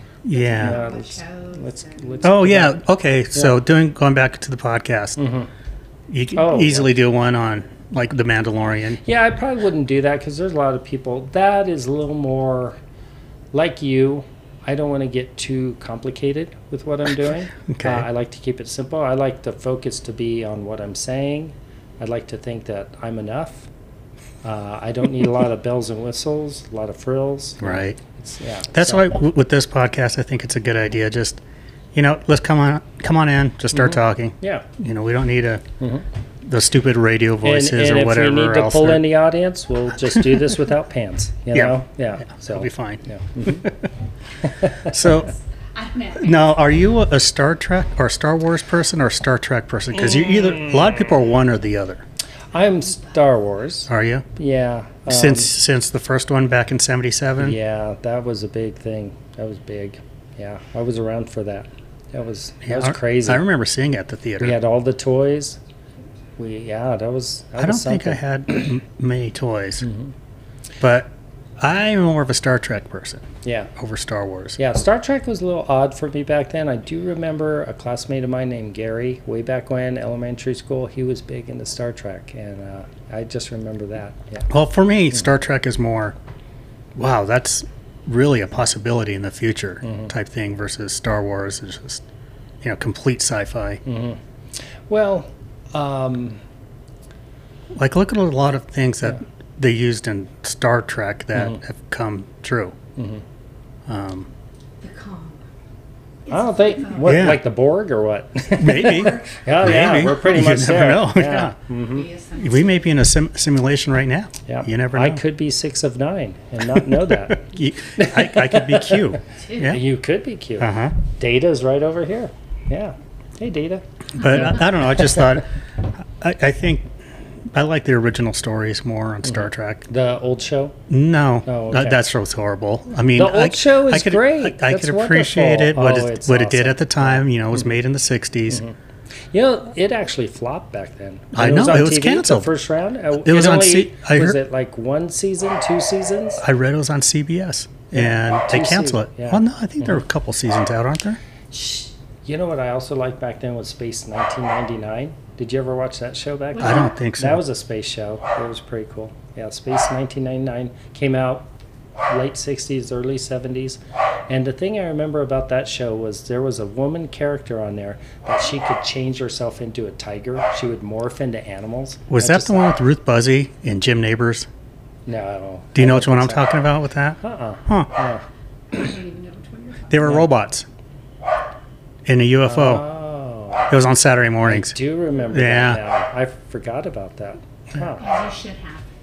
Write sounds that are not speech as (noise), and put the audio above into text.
Yeah. Uh, What let's, shows let's, and- let's Oh yeah. Okay. So doing going back to the podcast, Mm-hmm. you can Oh, easily do one on like The Mandalorian. Yeah, I probably wouldn't do that because there's a lot of people. That is a little more like you. I don't want to get too complicated with what I'm (laughs) doing. Okay. Uh, I like to keep it simple. I like the focus to be on what I'm saying. I like to think that I'm enough. Uh, I don't need a (laughs) lot of bells and whistles, a lot of frills. Right. It's, yeah. That's so- why w- with this podcast, I think it's a good idea. Mm-hmm. Just you know, let's come on, come on in, just start talking. Yeah. You know, we don't need a the stupid radio And, Mm-hmm. voices and or if we whatever need to else. pull they're- in the audience, we'll just do this (laughs) without pants, you Yeah. know? Yeah, so. It'll be (laughs) fine. (laughs) yeah. Mm-hmm. (laughs) So I don't now, know. are you a Star Trek or Star Wars person or Star Trek person? Because you either a lot of people are one or the other. I'm Star Wars, Are you yeah. um, since since the first one back in '77? Yeah, that was a big thing. That was big. Yeah, I was around for that. That was, that was I- crazy. I remember seeing it at the theater. We had all the toys. We yeah, that was. That I don't was think I something. Mm-hmm. had m- many toys, but I'm more of a Star Trek person Yeah, over Star Wars. yeah. Star Trek was a little odd for me back then. I do remember a classmate of mine named Gary way back when elementary school. He was big into Star Trek, and uh, I just remember that. Yeah, Well, for me, Mm-hmm. Star Trek is more, wow, that's really a possibility in the future Mm-hmm. type thing versus Star Wars is just, you know, complete sci-fi. Mm-hmm. well, um, Like look at a lot of things that they used in Star Trek that Mm-hmm. have come true. Um, The calm. I don't think It's what Yeah. like the Borg or what. (laughs) maybe, (laughs) yeah, Oh, yeah, Maybe. we're (laughs) pretty You much never there. know. (laughs) Yeah. Mm-hmm. the essence. we may be in a sim- simulation right now. yeah, you never. Know. I could be six of nine and not know that. You- I, I could be Q. (laughs) Yeah. You could be cute. Uh huh. Data's right over here. Yeah. Hey, Data. But I, I don't know. I just thought. I, I think I like the original stories more on Star Trek. The old show. No, Mm-hmm. Oh, that, okay. that show's horrible. I mean, The old I, show I is could, great. I, I That's could appreciate wonderful. it. What, Oh, it, it's what it did awesome. Mm-hmm. at the time. You know, it was made in the '60s. You know, it actually flopped back then. When I know, on it was TV, canceled. The first round. uh, It was on only- C- I was heard- it like one season, two seasons? I read it was on CBS, and they Two cancel it. seasons, yeah. Mm-hmm. Well, no, I think there are a couple seasons out, aren't there? Shh. You know what I also liked back then was Space 1999. Did you ever watch that show back then? I don't think so. That was a space show. It was pretty cool. Yeah, Space 1999 came out late 60s, early 70s. And the thing I remember about that show was there was a woman character on there that she could change herself into a tiger. She would morph into animals. Was I that just the one with Ruth Buzzy and Jim Neighbors? thought, No. Do you know which one I'm talking about with that? Uh-uh. Huh? No. I don't even know which one you're (clears throat) talking They were robots in a UFO. Oh. it was on Saturday I mornings. (laughs) do remember Yeah. that now. I forgot about that. Huh. about. As you should have.